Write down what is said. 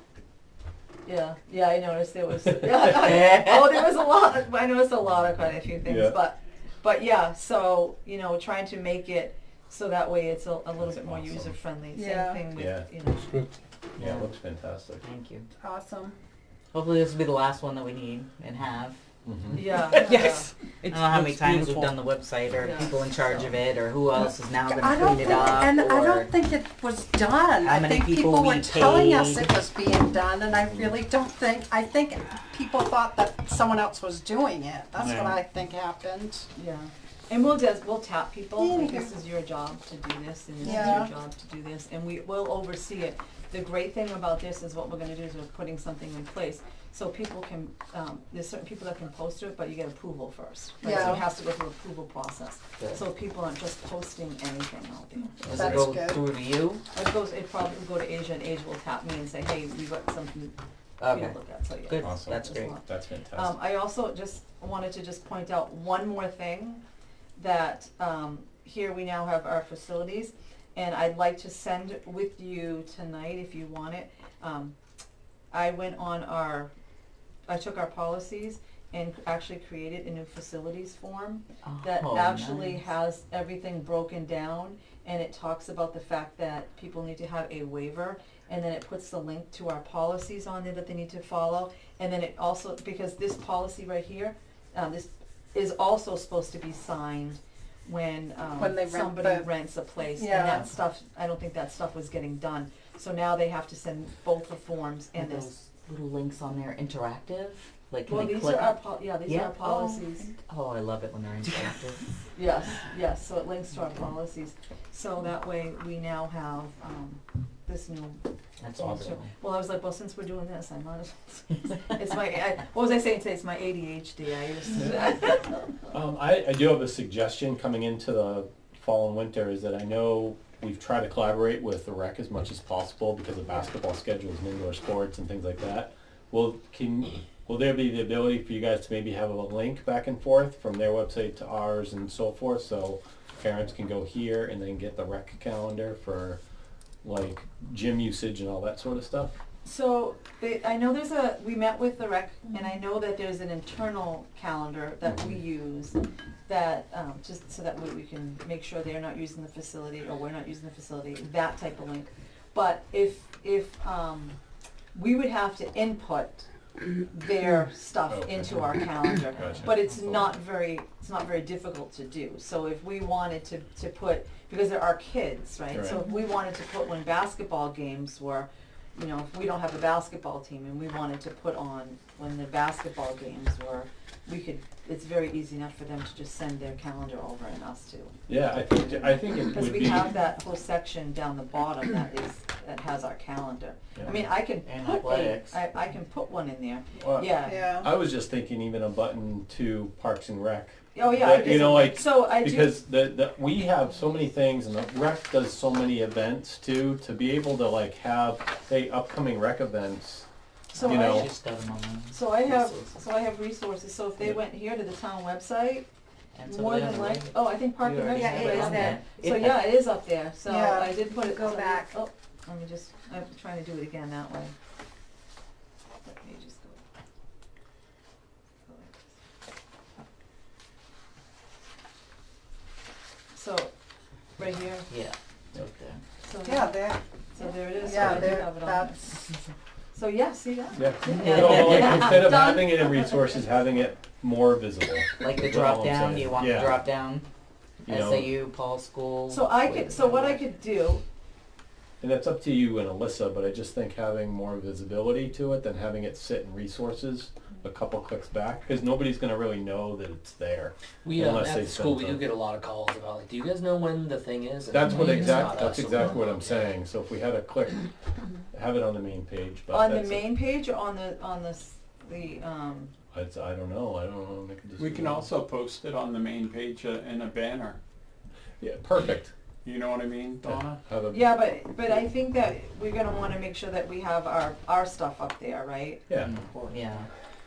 Yeah, yeah, I noticed there was, oh, there was a lot, I noticed a lot of quite a few Yeah. things, but, but yeah, so, you know, trying to make it so that way it's a, a little That's bit more awesome. user friendly, Yeah. same thing Yeah. with, you know. Yeah, it looks fantastic. Thank you. Awesome. Hopefully this will be the last one that we need and have. Mhm. Yeah. Yes. I don't know how many times we've done the website or Yeah. people in charge of it or who else is now going I to don't clean think, it up. and or I don't think it was done. How I many think people people we were telling us paid. it was being done, and I really don't think, I think people thought that someone else was doing it. That's what Yeah. I think happened. Yeah, and we'll just, we'll tap people, like, Yeah. this is your job to do this, and this is Yeah. your job to do this, and we will oversee it. The great thing about this is what we're gonna do is we're putting something in place, so people can, um, there's certain people that can post it, but you get approval first. right? So Yeah. it has to go through approval process, Good. so people aren't just posting anything out there. Does it That's go good. through to you? It goes, it probably will go to Asia, and Asia will tap me and say, hey, we got something, you Okay. know, look at, so yeah. Good. Awesome. That's There's a great. lot. That's Um, fantastic. I also just wanted to just point out one more thing, that, um, here we now have our facilities, and I'd like to send with you tonight if you want it. Um, I went on our, I took our policies and actually created a new facilities form that Oh, actually nice. has everything broken down, and it talks about the fact that people need to have a waiver, and then it puts the link to our policies on there that they need to follow, and then it also, because this policy right here, um, this is also supposed to be signed when, When they um, rent somebody the- rents a place, and Yeah. that stuff, I don't think that stuff was getting done. So now they have to send both the forms Are and this, those little links on there interactive? Like can well, they these click? are our, pol- yeah, these are Yeah. our Oh, policies. oh, I love it when they're interactive. Yes, yes, so it links to our policies, so that way we now have, um, this new, That's Awesome. wonderful. well, I was like, well, since we're doing this, I might as well. It's my, I, what was I saying today, it's my ADHD, I just, Um, I, I do have a suggestion coming into the fall and winter is that I know we've tried to collaborate with the rec as much as possible because of basketball schedules and indoor sports and things like that. Will, can, will there be the ability for you guys to maybe have a link back and forth from their website to ours and so forth? So parents can go here and then get the rec calendar for like gym usage and all that sort of stuff? So, they, I know there's a, we met with the rec, and I know that there's an internal calendar that we use that, um, just so that we, we can make sure they're not using the facility, or we're not using the facility, that type of link. But if, if, um, we would have to input their stuff Okay. into our calendar. Gotcha. But it's not very, it's not very difficult to do. So if we wanted to, to put, because there are kids, right? So Correct. if we wanted to put when basketball games were, you know, if we don't have a basketball team and we wanted to put on when the basketball games were, we could, it's very easy enough for them to just send their calendar over and us too. Yeah, I think, I think it would be. Because we have that whole section down the bottom that is, that has our calendar. I Yeah. mean, I can And put a, athletics. I, I can put one in there, Well, yeah. Yeah. I was just thinking even a button to Parks and Rec. Oh, yeah. I That, you guess- know, like, So I do, because the, the, we have so many things and the rec does so many events too, to be able to like have, say, upcoming rec events. so you know. I, Just got 'em online. so I have, Resources. so I have resources, so if they Yeah. went here to the town website, And so more they have than a like, link. oh, I think Park You and Rec already is Yeah, have it is on there. So yeah, it is up there, so Yeah. I did put it. Go so I- back. Oh, let me just, I'm trying to do it again that way. Let me just go. go like this. So, right here, Yeah. It's up there. so, Yeah, there, so there it is, so I yeah, do there, have it on there. that's, So yeah, see that? Yeah. Yeah. No, like, instead of Done. having it in resources, having it more visible. Like the That's all drop I'm down, saying. do you want Yeah, the drop down? you know, SAU, Paul School. So I could, so what I could do, And that's up to you and Alyssa, but I just think having more visibility to it than having it sit in resources a couple clicks back, because nobody's gonna really know that it's there. We um, Unless at they the school send we do them. get a lot of calls about like, do you guys know when the thing is? And That's it's what like, it's exact, not that's us, so we exactly don't what know. I'm saying, so if we had a click, have it on the main page, but on the that's it. main page or on the, on the, s- the, um, It's, I don't know, I don't know, make a decision. We can also post it on the main page uh, in a banner. Yeah, perfect. You know what I mean, Donna? Have a, yeah, but, but I think that we're gonna wanna make sure that we have our, our stuff up there, right? yeah, Yeah.